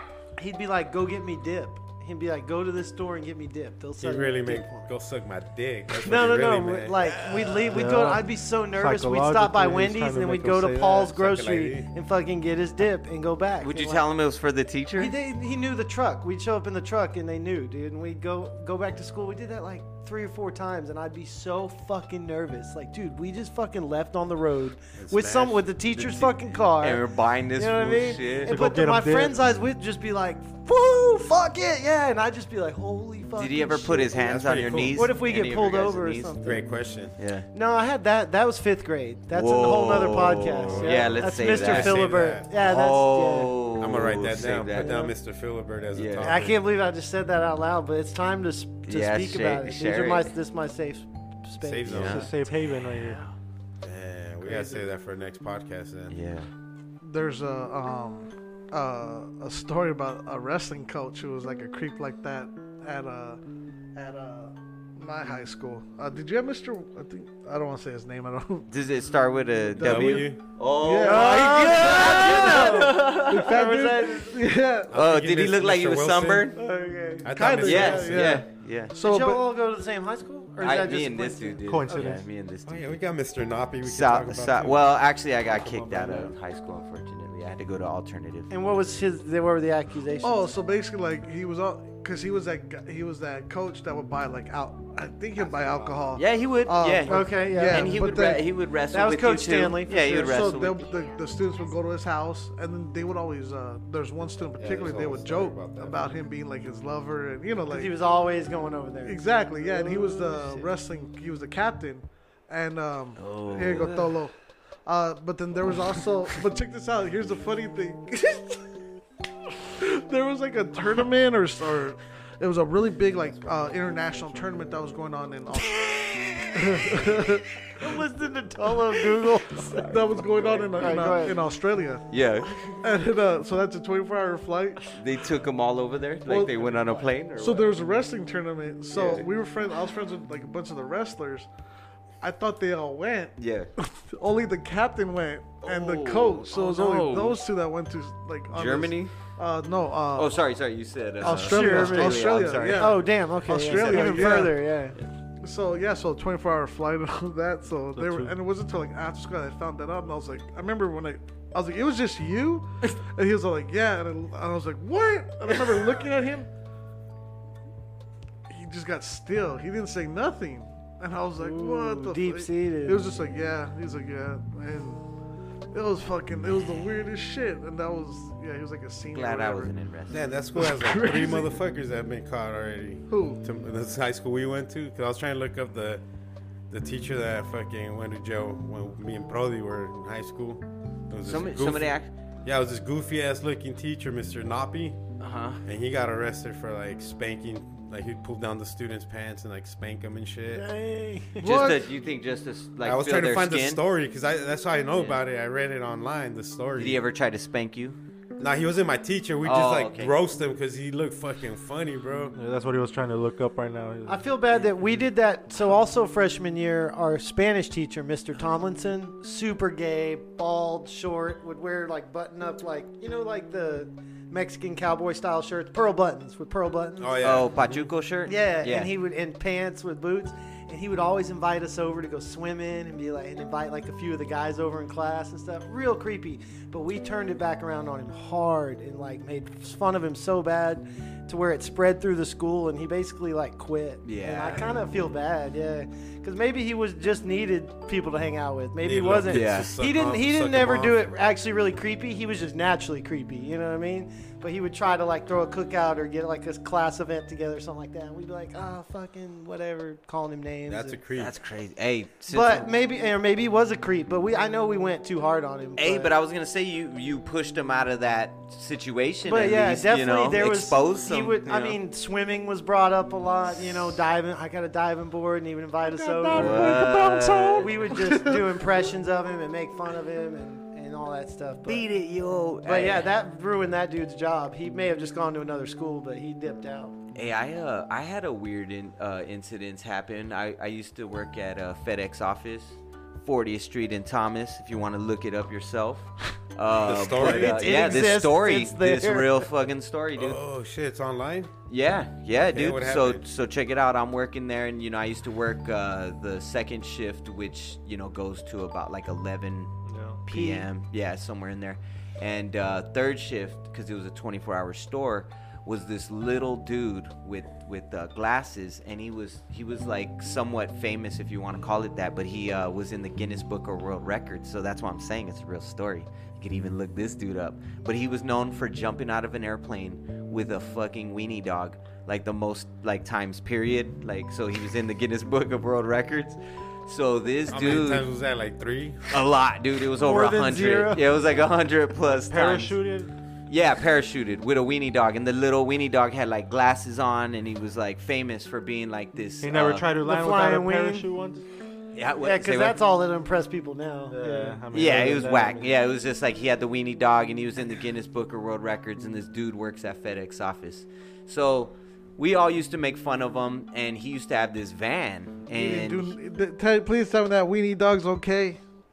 He'd be like, "Go get me dip." He'd be like, "Go to this store and get me dip." They'll He sell you really dip made for me." go suck my dick. That's No, no, what he really no. meant. Like we'd leave, we'd go. Yeah. I'd be so nervous. We'd stop Psychologically, by he's Wendy's trying and to then make we'd him go say to that. Paul's Suck a grocery lady. and fucking get his dip and go back. Would And, you like, tell him it was for the teacher? He, they, he knew the truck. We'd show up in the truck and they knew, dude. And we'd go go back to school. We did that like three or four times, and I'd be so fucking nervous. Like, dude, we just fucking left on the road with some smashed with the teacher's fucking car. And we're buying this you know what I mean? bullshit. And, go but get 'em my dip. friends' eyes would just be like, "Woo, fuck it, yeah!" And I'd just be like, "Holy fuck!" Did he ever put his hands That's on pretty your cool. knees? What if we Any get of pulled your guys' over or knees? something? Great question. Yeah. No, I had that. That was fifth grade. That's a whole other Whoa. podcast. Yeah, that's let's save Mr. that. Philibert. Save that. Yeah, that's. oh, I'm gonna write that save down. that. Put down Mr. Philibert as Yeah. a Yeah. topic. I can't believe I just said that out loud, but it's time to, s- to Yeah, speak share- about it. These share are my, it. this is my safe space. Save zone. Yeah. It's a safe haven right here. Man, we gotta save that for next podcast then. Yeah. There's a um uh, a story about a wrestling coach who was like a creep like that at a at uh, my high school. Uh, did you have Mr. I think I don't want to say his name. I don't. Does it start with Uh, a W? W? Oh, The fat dude? Yeah. oh, thinking did he it's look like he Mr. was Wilson. sunburned? Okay. I thought Kinda, Mr. Yes, Wilson. yeah, yeah. So, Did y'all but all go to the same high school? Or is I, that me just and this coincidence? dude did. Coincidence. Yeah, me and this Oh dude. yeah, we got Mr. Noppy. We can talk So, about so, too. well, actually, I got kicked up out with of high school, unfortunately. I had to go to alternative. And what was his? What were the accusations? oh, so basically, like he was all because he was that gu- he was that coach that would buy like out. I think he'd buy alcohol. Yeah, he would. Oh, yeah. okay, yeah. Yeah, And he but would then- re- he would wrestle. That was with you, Coach too. Stanley, for Yeah, he would sure. So wrestle. they'll, with you. the, the students would go to his house, and then they would always. Uh, there's one student in there's particular a they whole would story joke about about, that. him being like his lover, and you know, 'Cause like he was always going over there. exactly, yeah. And he was the wrestling. He was the captain, and um, here you go, Oh. Tolo. Uh, but then there was also. but check this out. Here's the funny thing. there was like a tournament or or. It was a really big like uh, international tournament that was going on in Australia. Listen to Tolo Google. that was going on in, in, uh, Alright, go ahead. in Australia. yeah, And then, uh, so that's a 24-hour flight. they took him all over there. Like Well, they went on a plane. Or So what? there was a wrestling tournament. So Yeah. we were friends. I was friends with like a bunch of the wrestlers. I thought they all went. Yeah. only the captain went and Oh, the coach. So oh it was only no. those two that went to like on this- Germany? uh, no. Uh, Oh, sorry, sorry. You said uh, Australia, Australia. Australia, I'm sorry. yeah. Oh damn. Okay. yeah, so Australia, even yeah. further. Yeah. So yeah, so 24 hour flight and all that. So they were, two- and it wasn't until like after school that I found that out, and I was like, I remember when I, I was like, it was just you, and he was all like, yeah, and I, and I was like, what? And I remember looking at him. He just got still. He didn't say nothing, and I was like, what the deep-seated. It was just like yeah. He was like yeah, and it was fucking. It was the weirdest shit, and that was yeah. He was like a senior. or Glad I whatever. wasn't in wrestling. Man, that school has like three motherfuckers that have been caught already. Who? To, this high school we went to, because I was trying to look up the the teacher that fucking went to jail when me and Brody were in high school. It was this Somebody, goofy- somebody act. Yeah, it was this goofy ass looking teacher, Mr. Noppy, Uh huh. and he got arrested for like spanking. Like he'd pull down the students' pants and like spank them and shit. Just that you think just to s- like I was feel trying to their find skin? the story because that's how I know about it. I read it online. The story. Did he ever try to spank you? Nah, he wasn't my teacher. We Oh, just like okay. roast him because he looked fucking funny, bro. Yeah, that's what he was trying to look up right now. He was- I feel bad that we did that. So also freshman year, our Spanish teacher, Mr. Tomlinson, super gay, bald, short, would wear like button up, like you know, like the Mexican cowboy style shirts, pearl buttons with pearl buttons. Oh yeah. Oh, Pachuco shirt. Yeah, Yeah. and he would in pants with boots, and he would always invite us over to go swimming and be like, and invite like a few of the guys over in class and stuff. Real creepy, but we turned it back around on him hard and like made fun of him so bad to where it spread through the school, and he basically like quit. and Yeah. I kind of feel bad, yeah, because maybe he was just needed people to hang out with. Maybe he Needed wasn't. kids to Yeah. suck He didn't. off- He suck didn't 'em ever do off. it actually really creepy. He was just naturally creepy. You know what I mean? But he would try to like throw a cookout or get like a class event together or something like that. And we'd be like, ah, fucking whatever, calling him names. That's a and, creep. That's crazy. Hey, since but maybe or maybe he was a creep. But we I know we went too hard on him. Hey, but I was gonna say you you pushed him out of that situation. But at yeah, least, definitely you know, there was. exposed he him, would. you I know? mean, swimming was brought up a lot. You know, diving. I got a diving board, and he would invite us over. What? We would just do impressions of him and make fun of him and, and all that stuff. But, beat it, yo. But Hey, yeah, that ruined that dude's job. He may have just gone to another school, but he dipped out. Hey, I uh, I had a weird in, uh, incidents happen. I, I used to work at a FedEx office, 40th Street in Thomas. If you want to look it up yourself. Uh, The story? but, uh, It yeah, exists, this story, it's this there. real fucking story, dude. Oh shit, it's online. Yeah, yeah, Okay, dude. what So happened? so check it out. I'm working there, and you know I used to work uh, the second shift, which you know goes to about like 11 p.m. Yeah, somewhere in there. And uh, third shift, because it was a 24-hour store, was this little dude with with uh, glasses, and he was he was like somewhat famous, if you want to call it that. But he uh, was in the Guinness Book of World Records, so that's why I'm saying it's a real story. You could even look this dude up. But he was known for jumping out of an airplane with a fucking weenie dog, like the most like times period. Like so, he was in the Guinness Book of World Records. So this How many dude times was that? Like three. a lot, dude. It was over More a than zero? hundred. Yeah, it was like a hundred plus times. Parachuted. Yeah, parachuted with a weenie dog, and the little weenie dog had like glasses on, and he was like famous for being like this. He never uh, tried to land without a flying wing. parachute once. Yeah, what, Yeah, say because what? that's all that impress people now. I mean, Yeah, other he than was that, whack. I mean, Yeah, it was just like he had the weenie dog and he was in the Guinness Book of World Records and this dude works at FedEx office. So we all used to make fun of him, and he used to have this van, and Dude, th- tell- please tell me that weenie dog's okay.